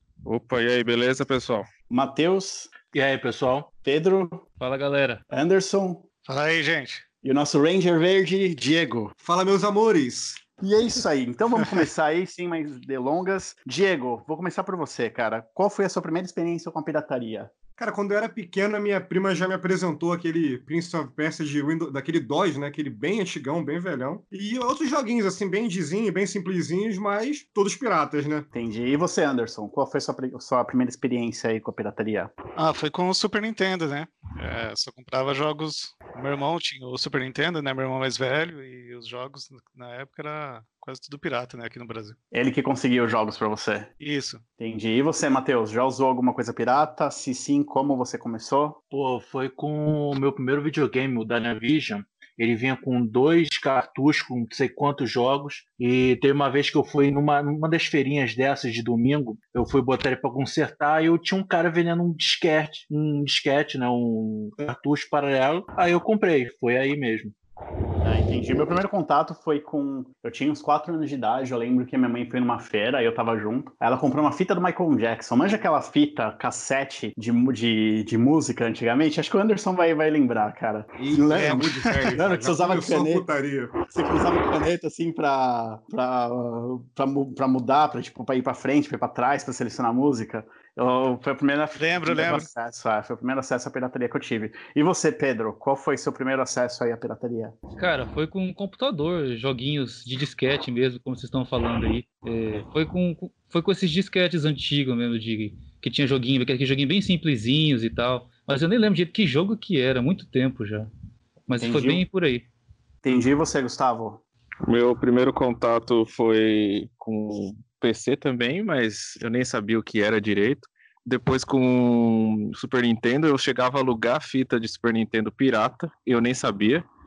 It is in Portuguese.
Opa, e aí, beleza, pessoal? Matheus. E aí, pessoal? Pedro. Fala, galera. Anderson. Fala aí, gente. E o nosso Ranger Verde, Diego. Fala, meus amores. E é isso aí. Então vamos começar aí, sem mais delongas. Diego, vou começar por você, cara. Qual foi a sua primeira experiência com a pirataria? Cara, quando eu era pequeno, a minha prima já me apresentou aquele Prince of Persia de Windows, daquele DOS, né? Aquele bem antigão, bem velhão. E outros joguinhos, assim, bem dizinho, bem simplesinhos, mas todos piratas, né? Entendi. E você, Anderson? Qual foi a sua, sua primeira experiência aí com a pirataria? Ah, foi com o Super Nintendo, né? É, só comprava jogos. Meu irmão tinha o Super Nintendo, né? Meu irmão mais velho, e os jogos na época era quase tudo pirata, né, aqui no Brasil. Ele que conseguiu os jogos para você? Isso. Entendi. E você, Matheus, já usou alguma coisa pirata? Se sim, como você começou? Pô, foi com o meu primeiro videogame, o Dynavision. Ele vinha com dois cartuchos com não sei quantos jogos. E teve uma vez que eu fui numa, numa das feirinhas dessas de domingo, eu fui botar ele para consertar e eu tinha um cara vendendo um disquete, um disquete, né, um cartucho paralelo. Aí eu comprei, foi aí mesmo. Ah, entendi. Meu primeiro contato foi com. Eu tinha uns 4 anos de idade. Eu lembro que minha mãe foi numa feira e eu tava junto. Ela comprou uma fita do Michael Jackson. Manja aquela fita cassete de, de, de música antigamente? Acho que o Anderson vai, vai lembrar, cara. E lembra? É, muito sério. Lembra que você usava caneta? Você usava caneta assim pra, pra, pra, pra mudar, pra, tipo, pra ir pra frente, pra ir pra trás, pra selecionar música. Eu, foi a primeira lembro, lembro. Acesso, é, foi o primeiro acesso à pirataria que eu tive. E você, Pedro, qual foi seu primeiro acesso aí à pirataria? Cara, foi com computador, joguinhos de disquete mesmo, como vocês estão falando aí. É, foi, com, foi com esses disquetes antigos mesmo, de, que tinha joguinho, aquele joguinho bem simplesinhos e tal. Mas eu nem lembro de que jogo que era, muito tempo já. Mas Entendi. foi bem por aí. Entendi. E você, Gustavo? Meu primeiro contato foi com PC também, mas eu nem sabia o que era direito. Depois com Super Nintendo, eu chegava a alugar fita de Super Nintendo pirata, eu nem sabia.